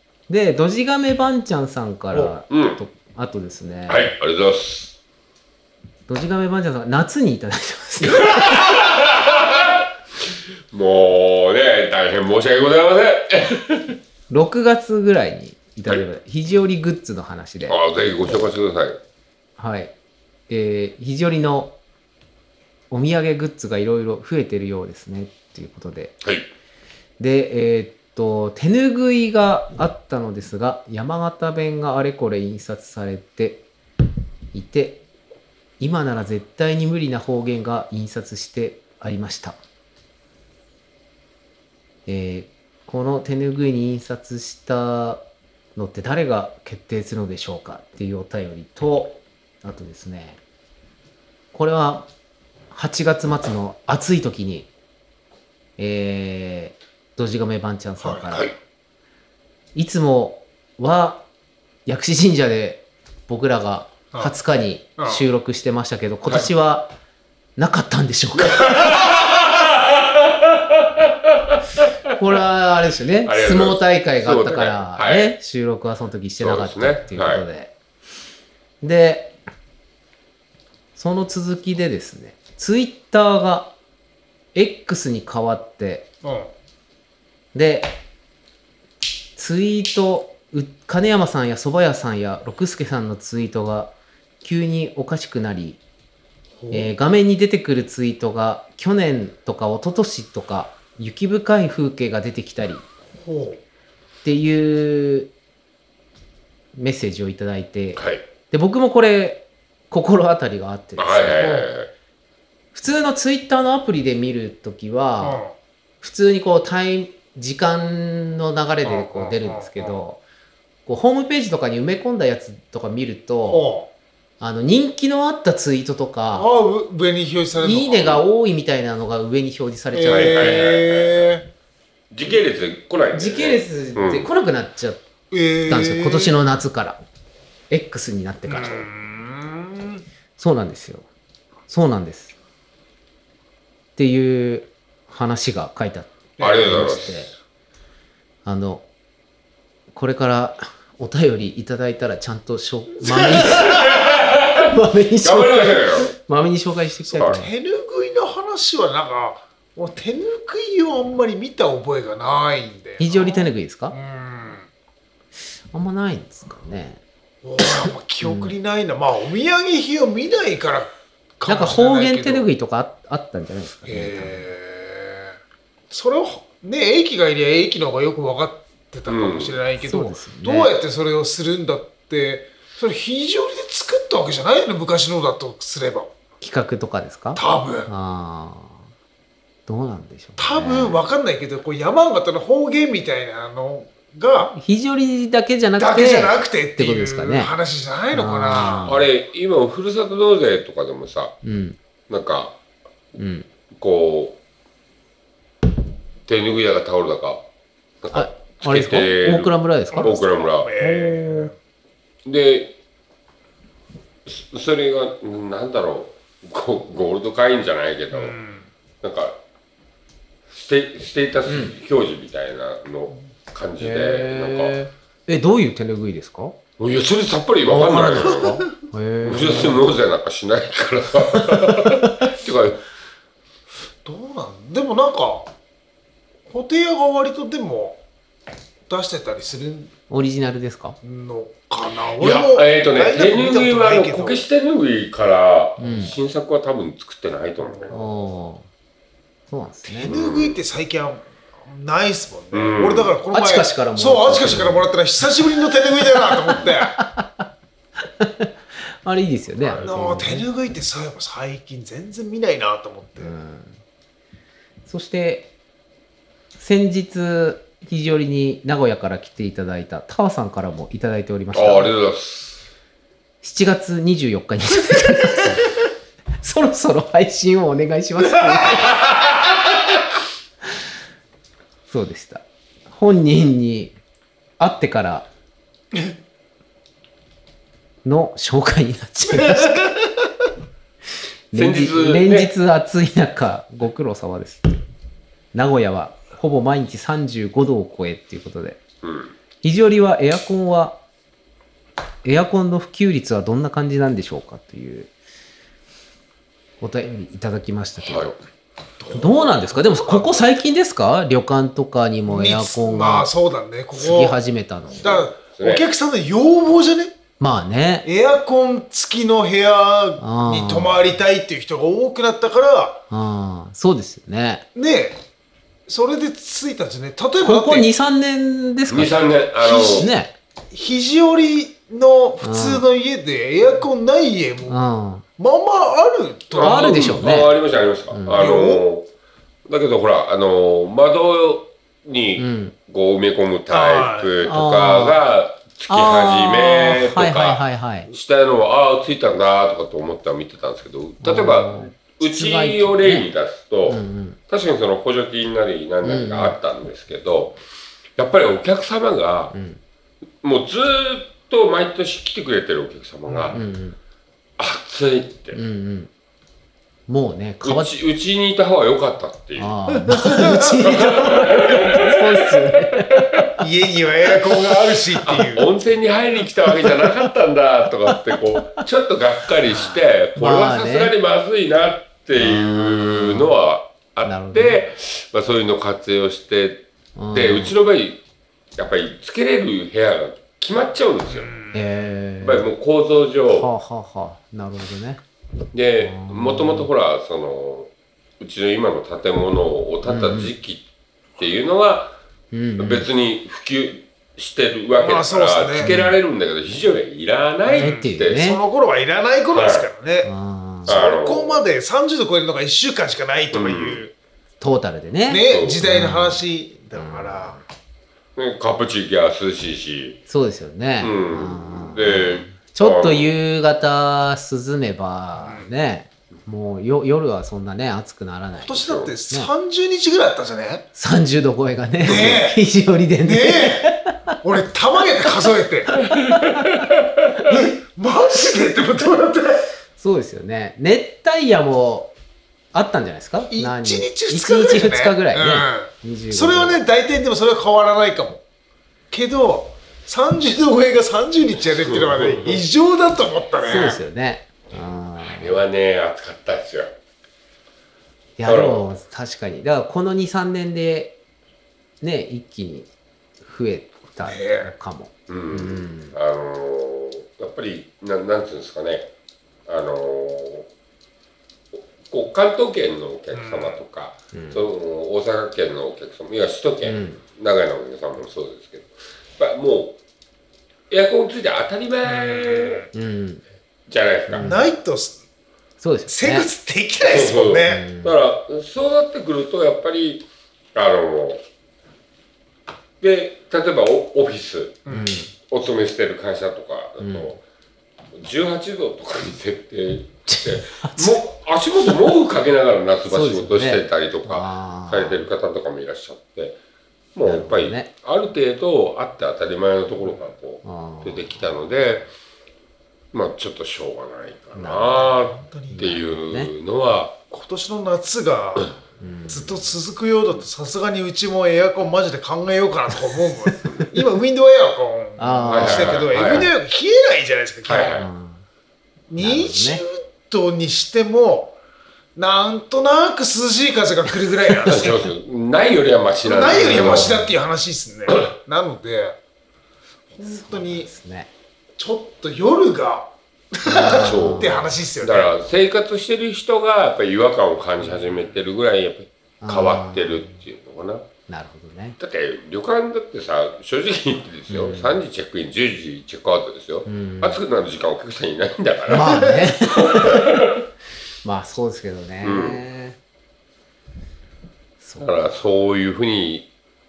でドジガメばんちゃんさんからおうんとあとですね、はいありがとうございますドジガメばんちゃんさんが夏にいただいてます、 もうね大変申し訳ございません 6月ぐらいにいただいて、肘折グッズの話で、あぜひご紹介してくださいはい。えー、肘折のお土産グッズがいろいろ増えてるようですね、ということで。はいで、えーっと、手ぬぐいがあったのですが、山形弁があれこれ印刷されていて、今なら絶対に無理な方言が印刷してありました。えーこの手ぬぐいに印刷したのって誰が決定するのでしょうかっていうお便りと、あとですね、これは8月末の暑い時に、えー、ドジガメバンちゃんさんから、はいいつもは薬師神社で僕らが20日に収録してましたけど、今年はなかったんでしょ うか、これはあれですよねありがとう相ご撲ざ大会があったか相撲ら大、会ねは収録はその時してなかったそうですねっていうことで。はでその続きでですねツイッターが X に変わってうんで、ツイート、う金山さんや蕎麦屋さんや六助さんのツイートが急におかしくなり、えー画面に出てくるツイートが去年とか一昨年とか雪深い風景が出てきたりっほていうメッセージをいただいて、はいで僕もこれ心当たりがあってですねはいはいはいはい普通のツイッターのアプリで見るときううは、ん普通にこうタイム時間の流れでうんうんうんこうんう出るんですけどこうホームページとかに埋め込んだやつとか見るとほうあの人気のあったツイートとあかあう上に表示さ「れるのいいね」が多いみたいなのが上に表示されちゃう、え時系列で来ないんだよね時系列で来なくなっちゃっー、えー、たんですよ、今年の夏から X になってうから、ーんそうなんですよそうなんですっていう話が書いてあってありがとうございましてすあのこれからお便りいただいたらちゃんとしょまめにまめに紹介頑張りましょうよまめに紹介していきたいと思います手ぬぐいの話はなんかもう手ぬぐいをあんまり見た覚えがないんで肘折手ぬぬぐいですうかんあんまないんですかねおーあんま記憶にないな、まあお土産品を見ないからなんか方言手ぬぐいいとかああったんじゃないですかね、えー、それをね英気がいりゃ英気の方がよく分かってたかもしれないけど、うんそうですよねどうやってそれをするんだってそれ肘折で作ったわけじゃないの昔のだとすれば企画とかですか多分ああどうなんでしょう、ね、多分分かんないけどこう山形の方言みたいなのが肘折だけじゃなくてだけじゃなくてってってこといですかうね話じゃないのかあな。あれ今ふるさと納税とかでもさうんなんかうんこう手ぬぐいだかタオルだかなんあかあれですかつけて大蔵村ですか大倉村えでそそれがなんだろうゴゴールド会員じゃないけど、ーうんなんかステステータス表示みたいなの感じで、なんかえどういう手ぬぐいですかいやそれさっぱりわかんない よへえふるさと納税なんかしないからてかどうなんでもなんか布袋屋が割とでも出してたりするオリジナルですかのかない俺やもえっ、とねライ手ンぬナップぐい見たはことあなのいけどこけし手ぬぐいからうん新作は多分作ってないと思う、ああそうなんです手ねぬぐいって最近ないっすもんね、うん俺だからこの前あちかしからもらったそうあちかしからもらったら久しぶりの手ぬぐいだなと思ってあれいいですよねあの手ぬぐいってそういえば最近全然見ないなと思って、うんそして先日肘折に名古屋から来ていただいたタワさんからもいただいておりましあありがとたうございます7月24日にそろそろ配信をお願いします、そうでした。本人に会ってからの紹介になっちゃいました。連日先日ね連日暑い中、ご苦労様です。名古屋はほぼ毎日35度を超えっていうことで、うん。肘折はエアコンは、エアコンの普及率はどんな感じなんでしょうかというお便りいただきましたけど、はい。どうなんですかでもここ最近ですか旅館とかにもエアコンまがあそうだねこつきこ始めたの。だからお客さんの要望じゃねまあね。エアコン付きの部屋に泊まりたいっていう人が多くなったからうん。そうですよね。ねえそれでついたんですね例えばこだっこ2、て3年ですか2、3年、あの、ね。肘折の普通の家でエアコンない家うもん。まああまああるとあるでしょうねあありました、ありました。うんあの、だけどほら、あの、窓うにんこう埋め込むタイプとかが、つき始めとあーはいかは、いはいはい。したのは、ああ、ついたんだとかと思っては見てたんですけど、例えば、うちを例に出すと、うんうん。確かにその補助金なり何なりがあったんですけど、やっぱりお客様がう、んもうずーっと毎年来てくれてるお客様が、うんうん暑いって、ううんうん。もうね、変わっちうちにいた方が良かったっていう。ああ、まあうちにいた方がそうですよね。家にはエアコンがあるしっていう温泉に入りに来たわけじゃなかったんだとかって こうちょっとがっかりしてこれはさすがにまずいなっていうのはなあるほっどねて、まあ、そういうのを活用してうんでうちの場合やっぱりつけれる部屋が決まっちゃうんですよ。えやっぱー、りもう構造は上あ、はあはあ、なるほどね。でうんもともとほらそのうちの今の建物を建った時期っていうのは、うんうん、別に普及してるわけまだあかそうっすら、ねつけられるんだけど非常にいらないってっていうね その頃はいらない頃ですからね、あーあのここまで30度超えるのが1週間しかないとかいう、トータルでね。うんね時代の話だから、ねカプチーキは涼しいし、そうですよね。うん、うんでちょっと夕方涼めばね、もうよ夜はそんなね、暑くならない今。年だって30日ぐらいあったじゃね30度超えがねね、肘折でねね。え俺たまげて数えてえマジでってことだってそうですよね。熱帯夜もあったんじゃないですか1日2何日一日ぐらい、ね、二日ぐらいね。25うん、度それはね大体でもそれは変わらないかもけど30度超えが30日やでっていうのはね異常だと思ったねそうですよね。ああーれはね暑かったですよいや、でも確かに。だからこの2、3年で、ね、一気に増えたのかも。うん、んあのーやっぱりななんていうんですかねあのーこう関東圏のお客様とか、その大阪県のお客様いや首都圏、うん長屋のお客様もそうですけどやっぱもうエアコンついて当たり前うん。じゃないですか、ないとそうですよ生ね。活できないですもんねだからそうなってくるとやっぱりあので例えばオオフィス、お勤めしてる会社とかだと、18度とかに設定してもう足元毛布かけながら夏場そうです仕よね事してたりとあかーされてる方とかもいらっしゃってもうやっぱなるほどりねある程度あって当たり前のところがこあう出ーてきたのでまあちょっとしょうがないかなっていうのは。今年の夏がずっと続くようだとさすがにうちもエアコンマジで考えようかなとか思 うもん今ウィンドウエアコンしてたけどウあーはいはいはいィンドウエアコン冷えないじゃないですか基本、はいはいうん20度にしてもなんとなく涼しい風が来るぐらいなんですよそうそうないよりはマシなんだないよりはマシだっっていう話です ねなので本当にですね。ちょっと夜がたそうって話ですよだかねら生活してる人がやっぱり違和感を感じ始めてるぐらいやっぱり変わってるっていうのかななるほどね。だって旅館だってさ正直言ってですよ、3時チェックイン10時チェックアウトですよ、暑くなる時間お客さんいないんだから、まあね。 まあそうですけどね。そうだからそういうふうに